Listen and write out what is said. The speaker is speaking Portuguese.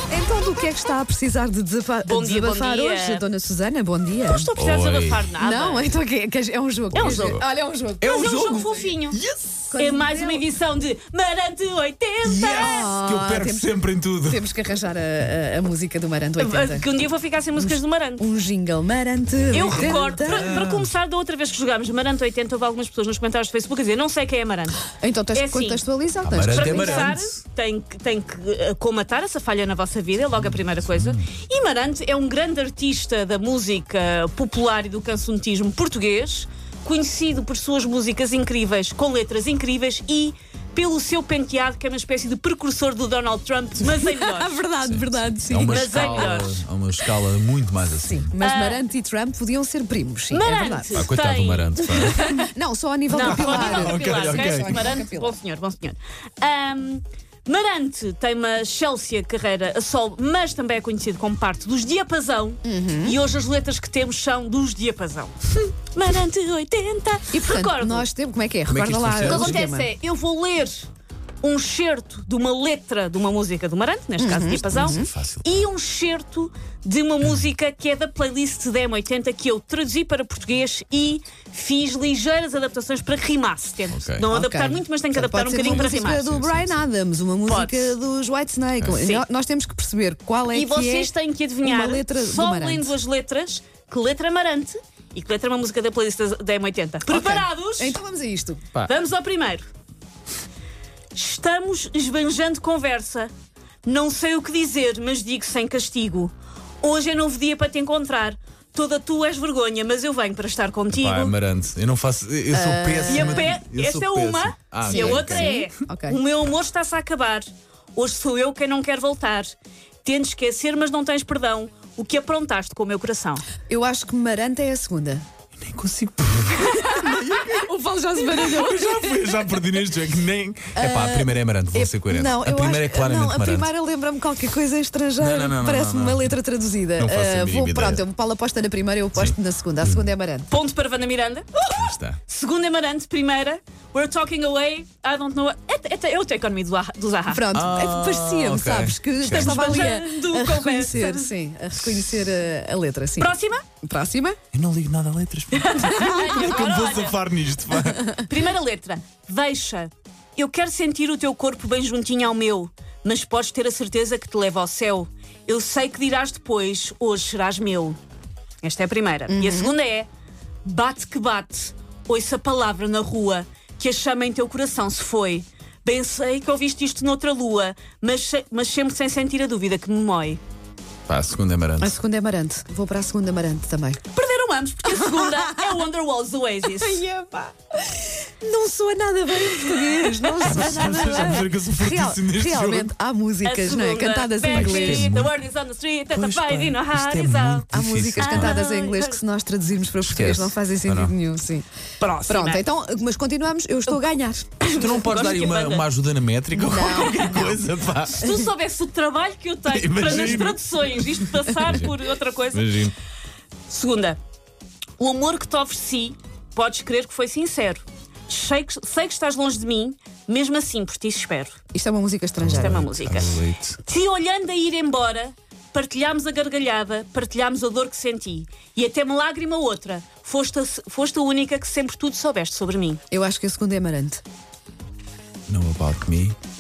Então, do que é que está a precisar de desafa- Bom dia, desabafar bom dia. hoje, Dona Susana? Bom dia. Não estou a precisar Oi. desabafar nada. Não, então que, que é um jogo. É um jogo. Olha, é um jogo. É Mas é um jogo fofinho. Yes! É mais uma edição de Marante 80. Ah, que eu perco temos- sempre em tudo. Temos que arranjar a, a- a música do Marante 80. Que um dia vou ficar sem músicas do Marante. Um jingle Marante. Eu 80. recordo, para, para começar, da outra vez que jogámos Marante 80, houve algumas pessoas nos comentários do Facebook a dizer: não sei quem é Marante. Então tens É que assim. contextualizar. Ah, tens que Marante Para é explicar. começar, Marante. tem que, tem que eh, comatar essa falha na vossa vida, é logo a primeira coisa. E Marante é um grande artista da música popular e do cancionismo português, conhecido por suas músicas incríveis, com letras incríveis e pelo seu penteado, que é uma espécie de precursor do Donald Trump, mas em melhor. Ah, verdade, verdade, sim. É uma, Mas é escala, melhor. é uma escala muito mais assim. Sim, mas Marante e Trump podiam ser primos, sim, é Ah. Marante verdade. Ah, coitado tem- do Marante. pá. Não, só a nível Não, do só a pilar. nível Ok, capilar. ok. Okay, Só a nível Marante, capilar. bom senhor, bom senhor. Ahm, Marante tem uma Chelsea carreira a solo, mas também é conhecido como parte dos Diapasão. E hoje as letras que temos são dos Diapasão. Marante 80. E portanto, Recordo, nós temos. Como é que é? Como é que Recorda isto lá. o que funciona? o acontece esquema. é, eu vou ler um excerto de uma letra de uma música do Marante, neste caso Uhum. Diapasão, Fácil. e um excerto de uma música que é da playlist da M80 que eu traduzi para português e fiz ligeiras adaptações para que rimasse. Tento Ok. não Ok. adaptar muito, mas tenho que Portanto, adaptar um pode ser bocadinho para Uma rimar. música do Sim, sim, Brian Adams, uma música dos Whitesnake. Ah, Sim. No- Nós temos que perceber qual é E que vocês é têm que adivinhar, uma letra do só Marante. lendo as letras, que letra é Marante e que letra é uma música da playlist da M80. Ok. Preparados? Então vamos a isto. Pá, Vamos ao primeiro. Estamos esbanjando conversa. Não sei o que dizer, mas digo sem castigo. Hoje é novo dia para te encontrar. Toda tu és vergonha, mas eu venho para estar contigo. pá, Marante, eu não faço. Eu sou péssimo. Ah, E a pé, eu sou esta é uma péssimo. Ah, e a ok, outra ok. é: Ok. O meu amor está-se a acabar. Hoje sou eu quem não quer voltar. Tento esquecer, mas não tens perdão. O que aprontaste com o meu coração? Eu acho que Maranta é a segunda. Nem consigo. O Paulo já se baralhou. Eu já, fui, eu já perdi neste jogo. Nem. Ah, É pá, a primeira é Marante, vou ser coerente. Não, a eu primeira acho, é claramente não, a Marante. primeira lembra-me qualquer coisa estrangeira. Não, não, não, não, Parece-me não, não. uma letra traduzida. Não faço a Ah, mínima vou, ideia. pronto, o Paulo aposta na primeira, eu aposto na segunda. A segunda é Marante. Ponto para Vanda Miranda. Aí está. Segunda Amarante, primeira. We're talking away. I don't know. É, é, é o Take On Me do, Ah- do Zaha. Pronto, Ah, é- parecia-me, ok. sabes, que Estamos estava ali a, fazendo a reconhecer, conversa. sim, a reconhecer eh, a, a letra, sim. Próxima. Próxima? Eu não ligo nada a letras. pá. Ai, Como é que eu me agora, vou olha. safar nisto? pá? Primeira letra. Deixa. Eu quero sentir o teu corpo bem juntinho ao meu, mas podes ter a certeza que te leva ao céu. Eu sei que dirás depois, hoje serás meu. Esta é a primeira. E a segunda é: bate que bate, ouça a palavra na rua, que a chama em teu coração se foi. Bem sei que ouviste isto noutra lua, mas, se- mas sempre sem sentir a dúvida que me mói. Pá, a segunda é A Marante. segunda é Marante. Vou para a segunda Marante também. Perderam ambos, porque a segunda é Wonderwalls do Oasis. Não soa nada bem em português. Não soa nada Vocês já bem. perceberam que eu sou Real- fortíssimo neste jogo. realmente há A músicas, não segunda, é? Cantadas em Baby, inglês. Isto é The muito- word is on the street, and the Pois, pá, vibe in our heart isto é is out. muito Há difícil, músicas Ah. pá. cantadas Ai, em inglês que se nós traduzirmos para português Esquece. não fazem Não, sentido não. nenhum, sim. Próxima. Pronto, então, mas continuamos, eu estou a ganhar. Tu não Gosto podes dar aí que uma, manda. uma ajuda na métrica ou qualquer coisa, pá. Se tu soubesse o trabalho que eu tenho para nas Imagino. traduções, isto passar por outra coisa. Imagino. Segunda, o amor que te ofereci, podes crer que foi sincero. Sei que, sei que estás longe de mim, mesmo assim por ti espero. Isto é uma música Isto é estrangeira. uma música. Leite. Te olhando a ir embora, partilhámos a gargalhada, partilhámos a dor que senti. E até uma lágrima outra, foste a, foste a única que sempre tudo soubeste sobre mim. Eu acho que a segunda é Marante. No About Me.